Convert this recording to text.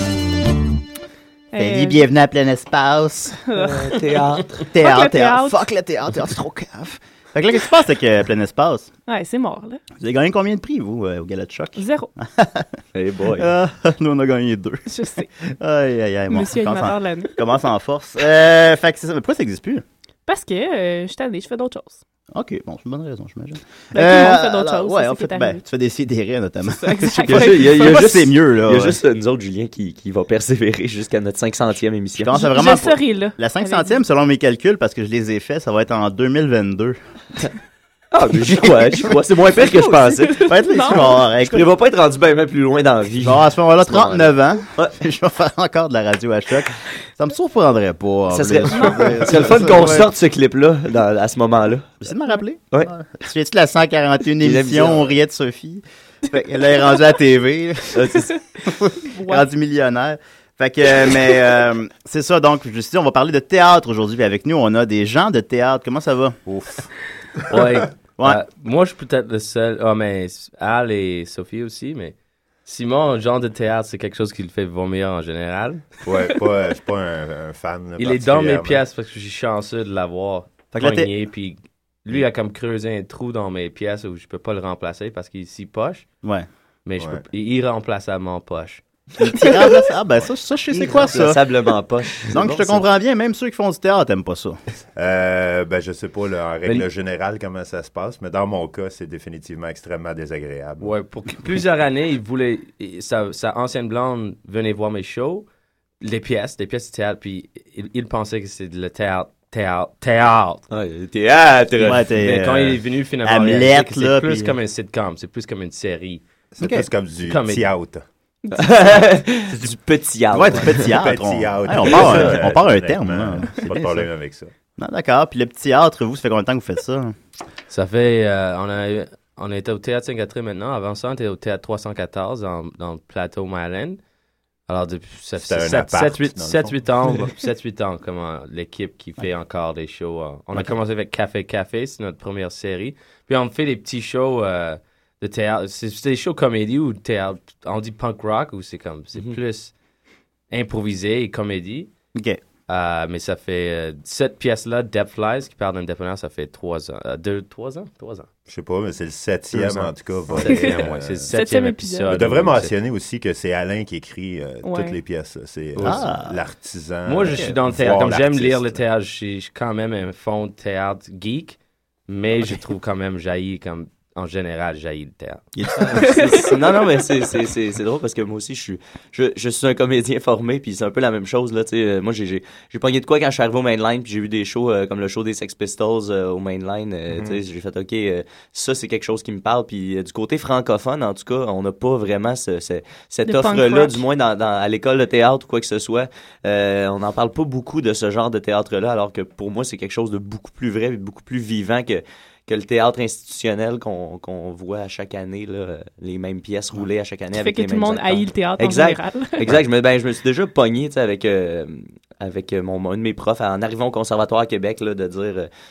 Ben, Euh, dis bienvenue à plein espace. Euh, théâtre. Théâtre, le théâtre. théâtre. Fuck le théâtre, théâtre, c'est trop cave. Fait que là, qu'est-ce qui se passe avec euh, plein espace? Ouais, c'est mort, là. Vous avez gagné combien de prix, vous, euh, au Gala de Choc? Zéro. Hey boy. Ah, nous, on a gagné deux. Je sais. Aïe, aïe, aïe. bon, Monsieur on commence en- animateur de l'année. commence en force. Euh, fait que c'est ça. Mais pourquoi ça n'existe plus? Parce que euh, je suis tannée, je fais d'autres choses. Ok, bon, c'est une bonne raison, j'imagine. Ben, tout le monde fait alors, d'autres choses. Ouais, c'est en ce qui fait, est ben, arrivé. tu fais des sidérés, notamment. C'est ça, exact. Il y a ju- il y a- il y Je a sais pas si juste- c'est mieux, là. Il y a ouais. juste euh, nous autres, Julien, qui, qui va persévérer jusqu'à notre 500e émission. Je commence à Je- vraiment Je serai là. La 500e, selon mes calculs, parce que je les ai faits, ça va être en 2022. Ah, mais j'y crois, j'y crois. C'est moins pire que je pensais. Ça va être Non. fort. Je prévois pas être rendu bien bien plus loin dans la vie. Bon, Ah, à ce moment-là, Ce moment-là. 39 ans, je vais faire encore de la radio à choc. Ça me surprendrait pas. en Ça plus. serait, Ouais. ça serait le fun Ça, qu'on ouais. sorte ce clip-là dans- à ce moment-là. J'essaie de me rappeler. Ouais. Tu viens-tu de la 141 Les émission, émissions. on riait de Sophie? Fait que là, elle est rendue à la TV, là, Euh, c'est- c'est- Ouais. rendue millionnaire. Fait que, euh, mais euh, c'est ça, donc, je me suis dit, on va parler de théâtre aujourd'hui. Puis avec nous, on a des gens de théâtre. Comment ça va? Ouais. Ouais. Euh, moi, je suis peut-être le seul. Ah, mais Al et Sophie aussi, mais Simon, genre de théâtre, c'est quelque chose qui le fait vomir en général. Ouais, pas, je suis pas un, un fan. là, Il est dans mes particulièrement. pièces parce que je suis chanceux de l'avoir Fait que là, t'es- poigné, puis lui a comme creusé un trou dans mes pièces où je peux pas le remplacer parce qu'il s'y poche, Ouais. mais je peux- Ouais. il est irremplaçablement poche. Tirage de- Ah, ben ça, ça je sais c'est quoi ça? Irremplaçablement poche. Donc, je te comprends bien, même ceux qui font du théâtre n'aiment pas ça. Euh, ben, je sais pas, là, en règle Mais- générale, comment ça se passe, mais dans mon cas, c'est définitivement extrêmement désagréable. Ouais, pour que- plusieurs années, il voulait. il- Sa, sa ancienne blonde venait voir mes shows, les pièces, des pièces de théâtre, puis il, il pensait que c'était le théâtre, théâtre, théâtre. Ouais, théâtre. Ouais, t'es, Mais quand euh, il est venu finalement, Hamlet, réaliser que là, c'est plus puis- comme un sitcom, c'est plus comme une série. C'est Ok. plus comme du Comme- théâtre. C'est du petit art. Ouais, du petit théâtre. On, Petit out. Ah, Hey, on part, Euh, un- on part un honnêtement, terme. là. C'est Pas de bien, problème avec ça. ça. Non, d'accord. Puis le petit théâtre, vous, ça fait combien de temps que vous faites ça? Ça fait. euh, on, a, on était au théâtre 5 maintenant. Avant ça, on était au théâtre 314 dans, dans le plateau Myland. Alors, depuis C'était un 7-8 appart, dans le fond. ans, 7-8 ans, comme euh, l'équipe qui fait encore des shows. euh. On a commencé avec Café Café, c'est notre première série. Puis on fait des petits shows euh, de théâtre. C'est c'est des shows comédie ou théâtre. On dit punk rock ou c'est comme. Mm-hmm. C'est plus improvisé et comédie. OK. Euh, mais ça fait euh, cette pièce-là, Depth Lies, qui parle d'indépendance, ça fait trois ans. euh, deux, trois ans? Trois ans. Je sais pas, mais c'est le septième, Deux ans. en tout cas. volet, Septième, euh, ouais, c'est le Septième septième épisode. épisode. Je devrais Donc, c'est- mentionner aussi que c'est Alain qui écrit euh, Ouais. toutes les pièces. là. C'est euh, Ah. c'est l'artisan. Moi, je euh, suis dans le voir théâtre. Comme j'aime l'artiste. lire le théâtre, je suis je suis quand même un fond de théâtre geek, mais je trouve quand même jailli comme en général, jaillit le théâtre. non, non, mais c'est- c'est c'est- c'est drôle parce que moi aussi, je suis, je, je suis un comédien formé, puis c'est un peu la même chose. Là, tu sais. Euh, moi, j'ai- j'ai j'ai pogné de quoi quand je suis arrivé au mainline, puis j'ai vu des shows euh, comme le show des Sex Pistols euh, au mainline. euh, tu sais, J'ai fait, OK, euh, ça, c'est quelque chose qui me parle. Puis euh, du côté francophone, en tout cas, on n'a pas vraiment ce- ce- cette Le punk offre-là, rock. du moins dans, dans- à l'école de théâtre ou quoi que ce soit. Euh, on n'en parle pas beaucoup de ce genre de théâtre-là, alors que pour moi, c'est quelque chose de beaucoup plus vrai et beaucoup plus vivant que, que le théâtre institutionnel qu'on qu'on voit à chaque année, là, euh, les mêmes pièces roulées à chaque année. Qui fait avec que les tout le mêmes monde acteurs. haït le théâtre en Exact. général. Exact. Je me, ben, je me suis déjà pogné tu sais, avec, euh, avec euh, mon, un de mes profs en arrivant au conservatoire à Québec là, de dire. euh,